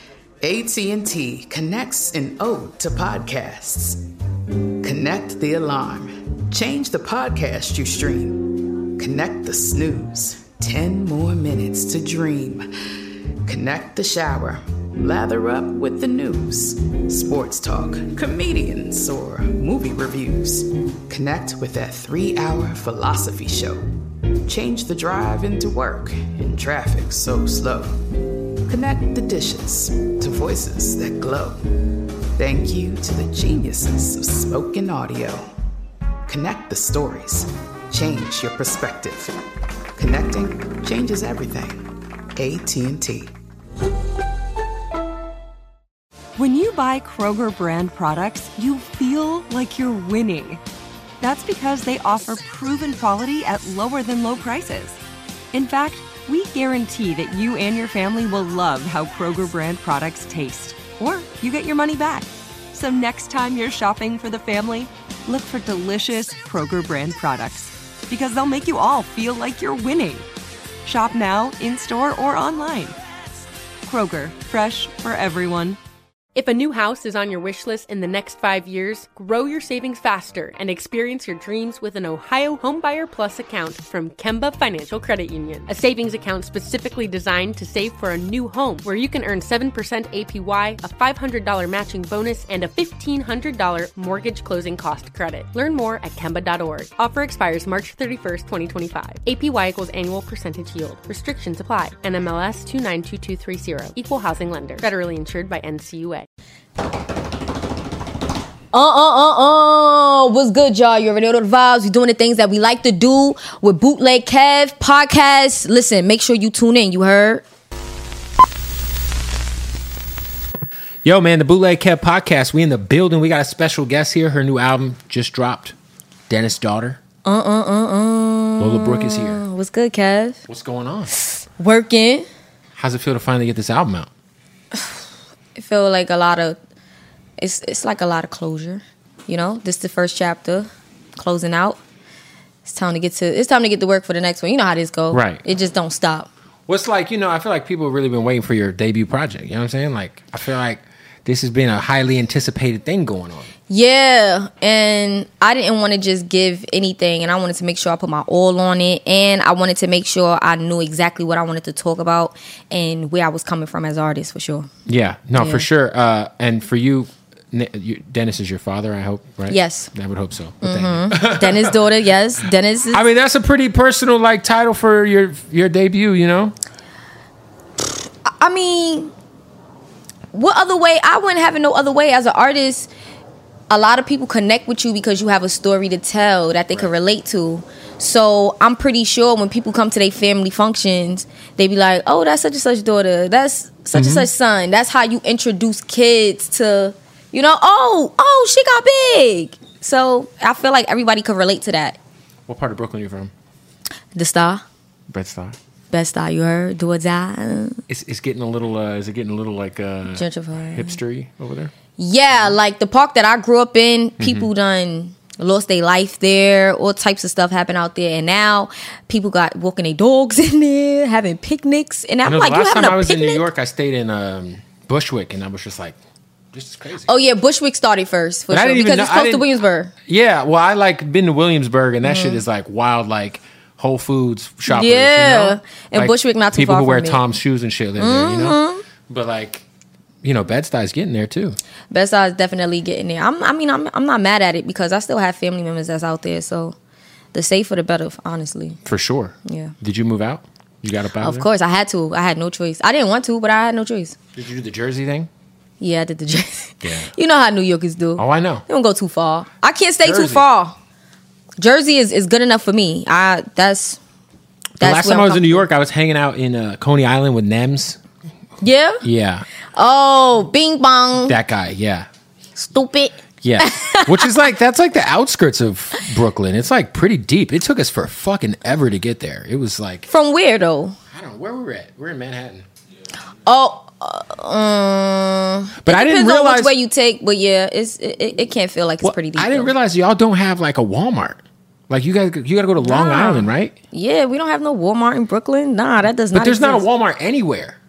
AT&T connects an ode to podcasts. Connect the alarm. Change the podcast you stream. Connect the snooze. 10 more minutes to dream. Connect the shower. Lather up with the news, sports talk, comedians, or movie reviews. Connect with that three hour philosophy show. Change the drive into work in traffic so slow. Connect the dishes to voices that glow. Thank you to the geniuses of spoken audio. Connect the stories, change your perspective. Connecting changes everything. AT&T. When you buy Kroger brand products, you feel like you're winning. That's because they offer proven quality at lower than low prices. In fact, we guarantee that you and your family will love how Kroger brand products taste, or you get your money back. So next time you're shopping for the family, look for delicious Kroger brand products because they'll make you all feel like you're winning. Shop now, in store, or online. Kroger, fresh for everyone. If a new house is on your wish list in the next five years, grow your savings faster and experience your dreams with an Ohio Homebuyer Plus account from Kemba Financial Credit Union. A savings account specifically designed to save for a new home where you can earn 7% APY, a $500 matching bonus, and a $1,500 mortgage closing cost credit. Learn more at Kemba.org. Offer expires March 31st, 2025. APY equals annual percentage yield. Restrictions apply. NMLS 292230. Equal housing lender. Federally insured by NCUA. Uh uh uh uh. What's good, y'all? You already know the vibes. we doing the things that we like to do with Bootleg Kev podcast. Listen, make sure you tune in. You heard? Yo, man, the Bootleg Kev podcast. We in the building. We got a special guest here. Her new album just dropped. Dennis' daughter, Uh uh uh uh. Lola Brooke, is here. What's good, Kev? What's going on? Working. How's it feel to finally get this album out? It feel like a lot of. It's it's like a lot of closure. You know, this the first chapter, closing out. It's time to get to. It's time to get to work for the next one. You know how this go. Right. It just don't stop. What's like, you know, I feel like people have really been waiting for your debut project. You know what I'm saying? Like, I feel like this has been a highly anticipated thing going on. Yeah, and I didn't want to just give anything, and I wanted to make sure I put my all on it, and I wanted to make sure I knew exactly what I wanted to talk about and where I was coming from as an artist for sure. Yeah, no, Yeah. for sure. Uh, and for you, N- you, Dennis is your father, I hope, right? Yes. Mm-hmm. I would hope so. But thank you. Dennis' daughter, yes, Dennis. Is, I mean, that's a pretty personal like title for your your debut, you know? I mean, what other way? I wouldn't have it no other way as an artist. A lot of people connect with you because you have a story to tell that they can relate to. So I'm pretty sure when people come to their family functions, they be like, "Oh, that's such and such daughter. That's such and such son." That's how you introduce kids to, you know, oh, oh, she got big. So I feel like everybody could relate to that. What part of Brooklyn are you from? The star, Red Star. best star you heard, do or die, It's, it's getting a little. Uh, is it getting a little like uh, gentrified. hipstery over there? Yeah, Mm-hmm. like the park that I grew up in, people done lost their life there, all types of stuff happened out there. And now people got walking their dogs in there, having picnics. And I I'm know like, the you last having time I a was picnic? in New York, I stayed in um, Bushwick, and I was just like, this is crazy. Oh yeah, Bushwick started first for But I sure didn't even because know- it's I close to didn't- Williamsburg. Yeah, well, I like been to Williamsburg, and that shit is like wild, like Whole Foods shoppers. Mm. Yeah. you know? And Like, Bushwick not too people far who wear from me. Mm-hmm. Tom's shoes and shit live there, you know. But like, you know, Bed Stuy's getting there too. Best I is definitely getting there. I'm, I mean, I'm, I'm not mad at it because I still have family members that's out there. So the safer the better, honestly. for sure. Yeah. Did you move out? You got up out Of there? course, I had to. I had no choice. I didn't want to, but I had no choice. Did you do the Jersey thing? Yeah, I did the dress. Yeah. you know how New Yorkers do. Oh, I know. They don't go too far. I can't stay too Jersey. far. Jersey is, is good enough for me. I that's that's The last where time I I'm was in comfortable. New York, I was hanging out in uh, Coney Island with Nems. Yeah. Yeah, Oh, Bing Bong, that guy. Yeah, stupid. yeah. Which is like that's like the outskirts of Brooklyn. It's like pretty deep. It took us for fucking ever to get there. It was like From where though? I don't know where we were at. We're in Manhattan. Oh, uh, um, But I didn't depends on realize. which way you take. But yeah, it's it, it, it can't feel like it's Well, pretty deep. I didn't though. realize y'all don't have like a Walmart. Like you got you got to go to Long Nah. Island, right? Yeah, we don't have no Walmart in Brooklyn. Nah, that does But not. there's not a exist. Walmart anywhere.